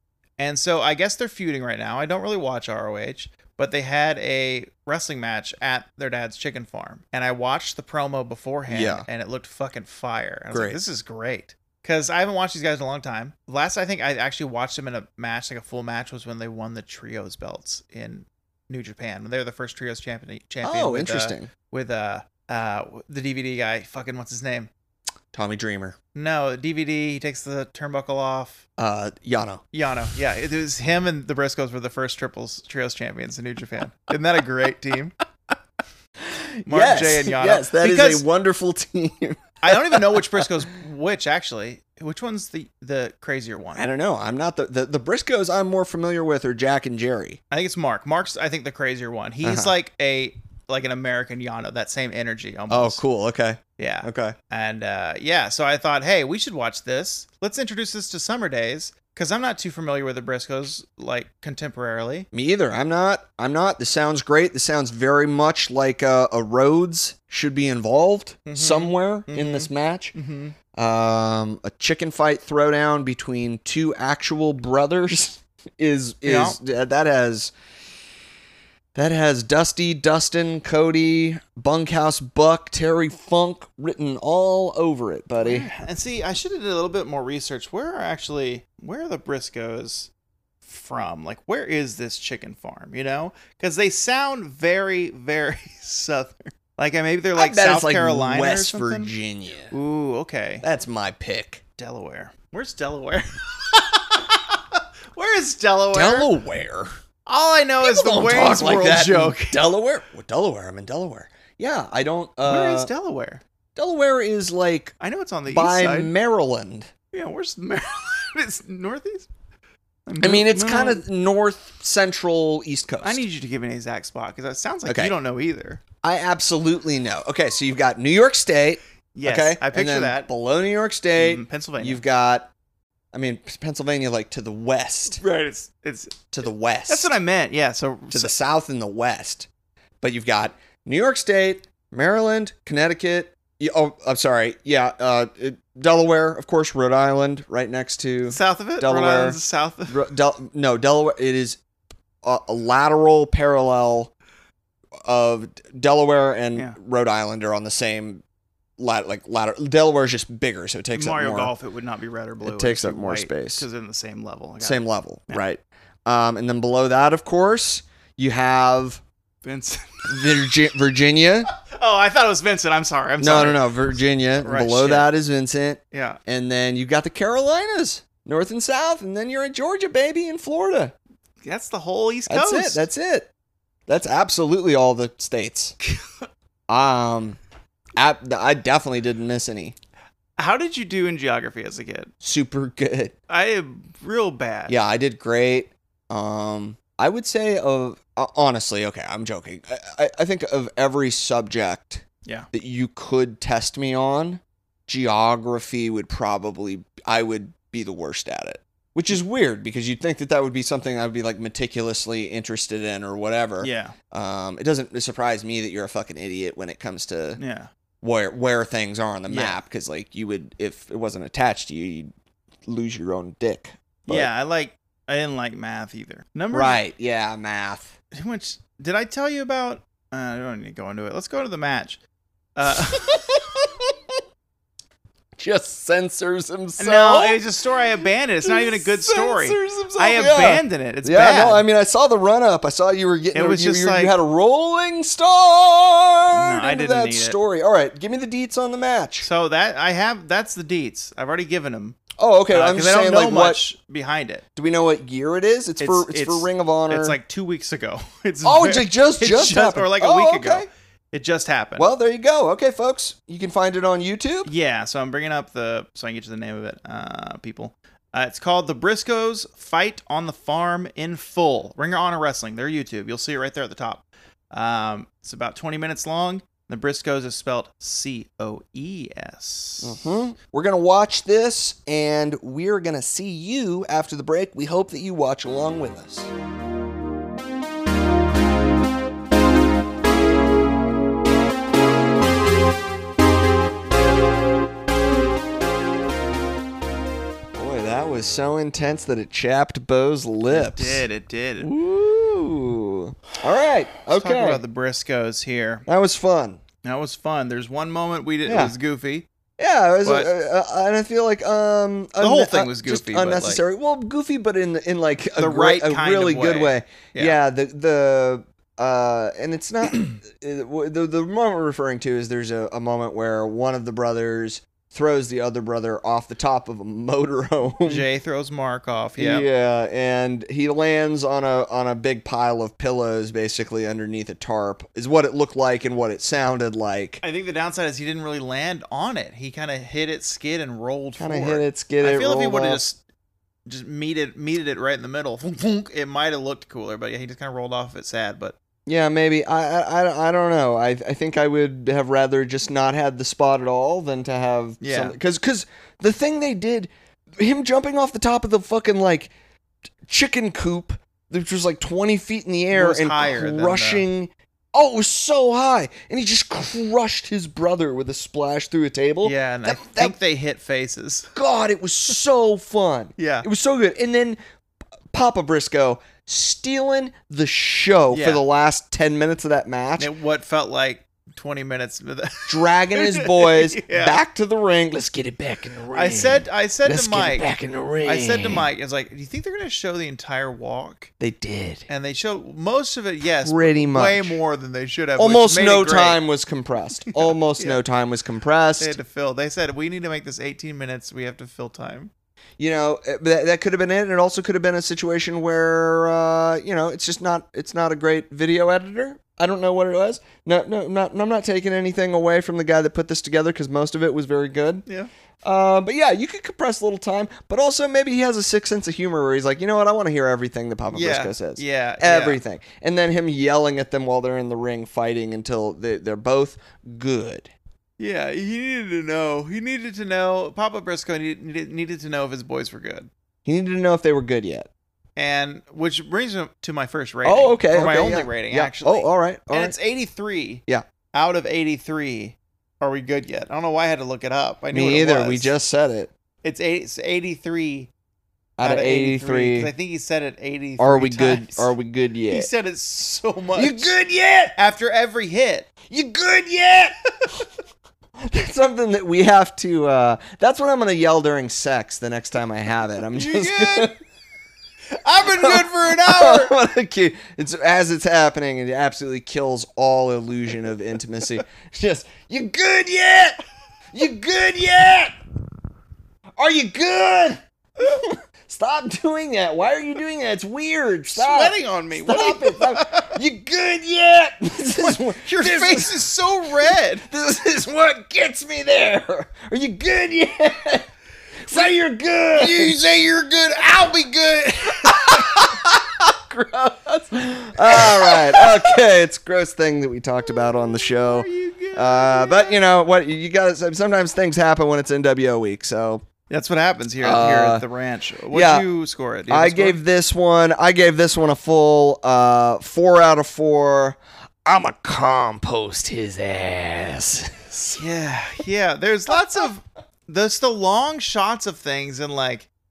And so I guess they're feuding right now. I don't really watch ROH, but they had a wrestling match at their dad's chicken farm. And I watched the promo beforehand Yeah. and it looked fucking fire. I was Great. like, this is great. Because I haven't watched these guys in a long time. Last I think I actually watched them in a match, like a full match, was when they won the trios belts in New Japan. When they were the first trios champion. champion Oh, with, uh, interesting. with uh uh the DVD guy. Fucking what's his name? Tommy Dreamer. No, DVD. He takes the turnbuckle off. Uh, Yano. Yano. Yeah, it was him and the Briscoes were the first triples trios champions in New Japan. Isn't that a great team? Mark yes, Jay and Yano. Yes, that is because a wonderful team. I don't even know which Briscoes which actually. Which one's the the crazier one? I don't know. I'm not the, the the Briscoes. I'm more familiar with are Jack and Jerry. I think it's Mark. Mark's I think the crazier one. He's Uh-huh. like a like an American Yano, that same energy Oh, almost. cool. Okay. Yeah. Okay. And uh, yeah, so I thought, hey, we should watch this. Let's introduce this to Summer Days because I'm not too familiar with the Briscoes like contemporarily. Me either. I'm not. I'm not. This sounds great. This sounds very much like uh, a Rhodes should be involved Mhm. somewhere in Mhm. this match. Mm-hmm. Um, a chicken fight throwdown between two actual brothers is is that has that has Dusty, Dustin, Cody, Bunkhouse Buck, Terry Funk written all over it, buddy. And see, I should have did a little bit more research. Where are actually where are the Briscoes from? Like, where is this chicken farm? You know, because they sound very, very southern. Like, uh, maybe they're like I bet South it's like Carolina, or West something. Virginia. Ooh, okay, That's my pick. Delaware. Where's Delaware? Where is Delaware? Delaware. All I know is People the don't Wayne's talk like World that in joke. Delaware. Well, Delaware. I'm in Delaware. Yeah, I don't. Uh, Where is Delaware? Delaware? Is like I know it's on the east by side. Maryland. yeah, where's Maryland? it's northeast. I mean, it's No. kind of north central east coast. I need you to give me an exact spot because it sounds like Okay. you don't know either. I absolutely know. Okay, so you've got New York State. Yes, okay, I and picture then that. below New York State. Mm, Pennsylvania. You've got, I mean, Pennsylvania like to the west, right. It's it's to the west. that's what I meant. Yeah. So, to the south and the west. But you've got New York State, Maryland, Connecticut. y- Oh, I'm sorry. Yeah, uh, it- Delaware, of course, Rhode Island, right next to. south of it, Delaware. Rhode Island's south of Ro- Del- no, Delaware. It is a, a lateral parallel of D- Delaware and Yeah. Rhode Island are on the same lat- like lateral. Delaware is just bigger, so it takes Mario up more Golf. It would not be red or blue. takes up more space. because they're in the same level. I got same level, Yeah. right? Um, and then below that, of course, you have it. Vincent. Virgi- Virginia. oh, I thought it was Vincent. I'm sorry. I'm No, sorry. no, no. Virginia. Right, Below shit. that is Vincent. Yeah. And then you've got the Carolinas, north and south. And then you're in Georgia, baby, and Florida. That's the whole East That's Coast. it. That's it. That's absolutely all the states. um, I, I definitely didn't miss any. How did you do in geography as a kid? Super good. I am real bad. Yeah, I did great. Um, I would say of uh, honestly, okay, I'm joking. I, I, I think of every subject Yeah. that you could test me on, geography would probably I would be the worst at it. Which is weird because you'd think that that would be something I would be like meticulously interested in or whatever. Yeah. Um, it doesn't surprise me that you're a fucking idiot when it comes to Yeah. where where things are on the Yeah. map because like you would if it wasn't attached to you, you'd lose your own dick. But- yeah. I like. I didn't like math either. Number Right. Yeah. Math. How much did I tell you about? Uh, I don't need to go into it. Let's go to the match. Uh, Uh, just censors himself. No, it's a story I abandoned. It's not even a good story. Censors himself, I yeah. abandoned it. It's yeah, bad. no, I mean, I saw the run up. I saw you were getting. It was you, just you, like- you had a rolling star. No, I into didn't that need it. story. All right, give me the deets on the match. so that I have that's the deets. I've already given them. Oh, okay. I'm Because just Uh, I don't saying, know like, what? much behind it. Do we know what year it is? It's, for it's, for Ring of Honor. It's like two weeks ago. It's Oh, very- it just- it's just happened. or like a Oh, week okay. ago. It just happened. well, there you go. Okay, folks, you can find it on YouTube. yeah. So I'm bringing up the so I can get you the name of it, uh, people. Uh, it's called the Briscoes Fight on the Farm in Full. Ring of Honor Wrestling. Their YouTube. You'll see it right there at the top. Um, it's about 20 minutes long. The Briscoes is spelled C O E S. Mhm. We're gonna watch this, and we're gonna see you after the break. We hope that you watch along with us. Boy, that was so intense that it chapped Bo's It lips. did. It did. Let's Ooh. All right. Talk Okay. about the Briscoes here. That was fun. That was fun. There's one moment we did. not Yeah. It was goofy. Yeah, it was, uh, But- uh, and I feel like um, The whole unne- thing uh, was just goofy, but, like- unnecessary. well, goofy, but in in like a The gre- right a kind of really good way. way. Yeah. Yeah. the the uh, and it's not uh, the the moment we're referring to is there's a, a moment where one of the brothers throws the other brother off the top of a motorhome. Jay throws Mark off. Mm. Yeah. Yeah. and he lands on a on a big pile of pillows, basically underneath a tarp, is what it looked like and what it sounded like. I think the downside is he didn't really land on it. He kind of hit it, skid, and rolled. Kind of forward. hit it, skid it. I feel if he rolled would have off. just just meted meted it right in the middle, thunk, thunk, it might have looked cooler. But yeah, he just kind of rolled off. It's sad, but Yeah, maybe. I, I, I- I don't know. I, I think I would have rather just not had the spot at all than to have. Yeah. Because cause the thing they did, him jumping off the top of the fucking, like, t- chicken coop, which was like 20 feet in the air was and higher than the- crushing. Oh, it was so high. And he just crushed his brother with a splash through a table. yeah, and I That, think that- they hit faces. God, it was so fun. Yeah, It was so good. And then P- Papa Briscoe stealing the show Yeah. for the last 10 minutes of that match, And it, what felt like twenty minutes. with the- dragging his boys Yeah. back to the ring. Let's get it back in the ring. I said, I said Let's to get it Mike, back in the ring. I said to Mike, I was like, do you think they're gonna show the entire walk? They did. And they showed most of it. Yes, but Pretty much. way more than they should have. which Almost made no it great. time was compressed. Almost no time was compressed. They had to fill. They said we need to make this 18 minutes. We have to fill time. you know it- that, that could have been it and it also could have been a situation where uh, you know it's just not it's not a great video editor i don't know what it was no no not, i'm not taking anything away from the guy that put this together because most of it was very good Yeah. uh, but yeah you could compress a little time but also maybe he has a sick sense of humor where he's like you know what i want to hear everything that papa yeah. briscoe says Yeah. yeah. everything and then him yelling at them while they're in the ring fighting until they, they're both good Yeah. He needed to know. He needed to know. Papa Briscoe needed, needed, needed to know if his boys were good. he needed to know if they were good yet And which brings me to my first rating. oh okay Or my okay, only yeah, rating, yeah. actually. oh all right all and right. it's 83. Yeah. Out of 83. Are we good yet? I don't know why I had to look it up. I knew what Me it either. We was. just said it. It's, eight, it's 83 Out, of 83, 'cause I think he said it 83. are we times. good? Are we good yet? He said it so much. You good yet? After every hit. You good yet? that's something that we have to. Uh, that's what I'm gonna yell during sex the next time I have it. I'm You just. good? I've been good for an I'm hour. gonna keep- it's as it's happening, it absolutely kills all illusion of intimacy. Just you good yet? You good yet? Are you good? Stop doing that. Why are you doing that? It's weird. Stop. Sweating on me. What Stop it. Stop. You good yet? This is what, Your this face is so red. This is what gets me there. Are you good yet? Say you're good. You say you're good, I'll be good. All right. Okay. It's a gross thing that we talked about on the show. Uh, but you know what? You got to sometimes things happen when it's NWO week. So That's what happens here, here Uh, at the ranch. What yeah. would you score it? Do you have I a score? gave this one. I gave this one a full uh, four out of four. I'm a compost his ass. Yeah, yeah. There's lots of there's the long shots of things and like